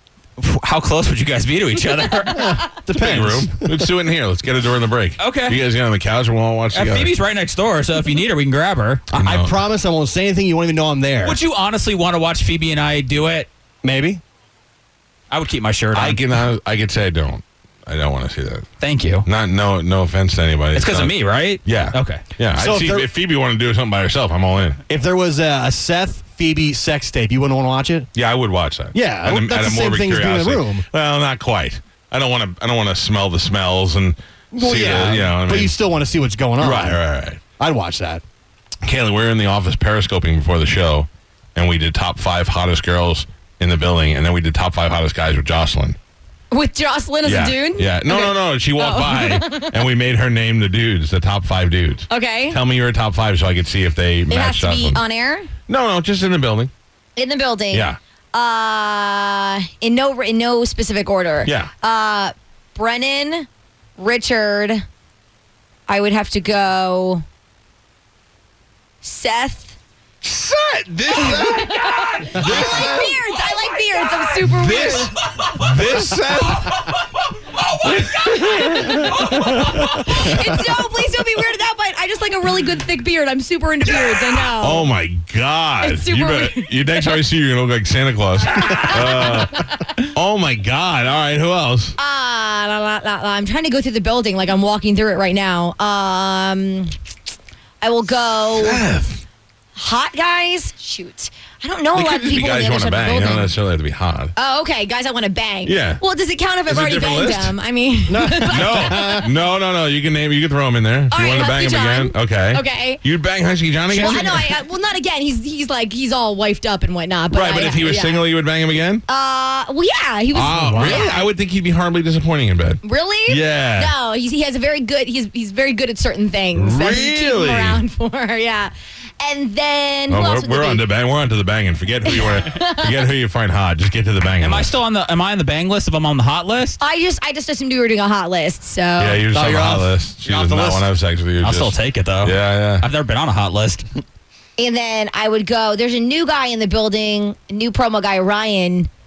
How close would you guys be to each other? Big room. Let's do it in here. Let's get it during the break. Okay. You guys get on the couch and we'll all watch Uh, together. Phoebe's right next door, so if you need her, we can grab her. Uh, I promise I won't say anything. You won't even know I'm there. Would you honestly want to watch Phoebe and I do it? Maybe. I would keep my shirt on. I can. I, I could say I don't. I don't want to see that. Thank you. Not no no offense to anybody. It's because of not- me, right? Yeah. Okay. Yeah. So I'd if see, there- if Phoebe wanted to do something by herself, I'm all in. If there was a, a Seth Phoebe sex tape, you wouldn't want to watch it? Yeah, I would watch that. Yeah, Out of- that's out of the same morbid thing as being in the curiosity. room. Well, not quite. I don't want to. I don't want to smell the smells and see the. You know, what I But mean? you still want to see what's going on. right, right, right. I'd watch that. Kaylee, we we're in the office periscoping before the show, and we did top five hottest girls in the building, and then we did top five hottest guys with Jocelyn. With Jocelyn as yeah, a dude? yeah. No, okay. no, no. She walked Oh. by, and we made her name the dudes, the top five dudes. Okay. Tell me you're a top five, so I could see if they it has matched to up. be on air no, no, just in the building. in the building. Yeah, Uh, in no in no specific order. yeah. Uh, Brennan, Richard. I would have to go. Seth. Set this. Oh, I like beards. I like beards. I'm super This weird. this Seth. It's no. Please don't be weirded out by it. I just like a really good thick beard. I'm super into beards. I know. Oh my God! It's super you better- weird. you- next time I see you, you're gonna look like Santa Claus. Uh, oh my God! All right, who else? Ah, la, la, la, la. I'm trying to go through the building like I'm walking through it right now. Um, I will go. Hot guys? Shoot. I don't know a They lot could of just be people on guys the you other want to side of the bang. You building. don't necessarily have to be hot. Oh, okay, guys, I want to bang. Yeah. Well, does it count if I've Is it a already different banged list? them? I mean, No, no, no, no. You can name. You can throw him in there. If All you right, want to bang him Husky again? John. Okay. Okay. You'd bang Husky John again? well, I know. I, I- well, not again. He's he's like he's all wifed up and whatnot. But right, but I- if he was yeah. single, you would bang him again. uh, well, yeah, he was. oh, really? I would think he'd be horribly disappointing in bed. Really? Yeah. No, he's, he has a very good. He's he's very good at certain things. That we keep him Really? around for yeah. And then who Oh, we're else would we're there on be? to bang. We're on to the banging. Forget who you want. forget who you find hot. Just get to the banging. Am I list. still on the? Am I on the bang list? If I'm on the hot list, I just I just assumed we were doing a hot list. So Yeah, you're just Oh, on the you're hot off. list. She You're off does the not list. want to have sex with you. I'll Just- still take it though. Yeah, yeah. I've never been on a hot list. And then I would go. There's a new guy in the building. New promo guy Ryan.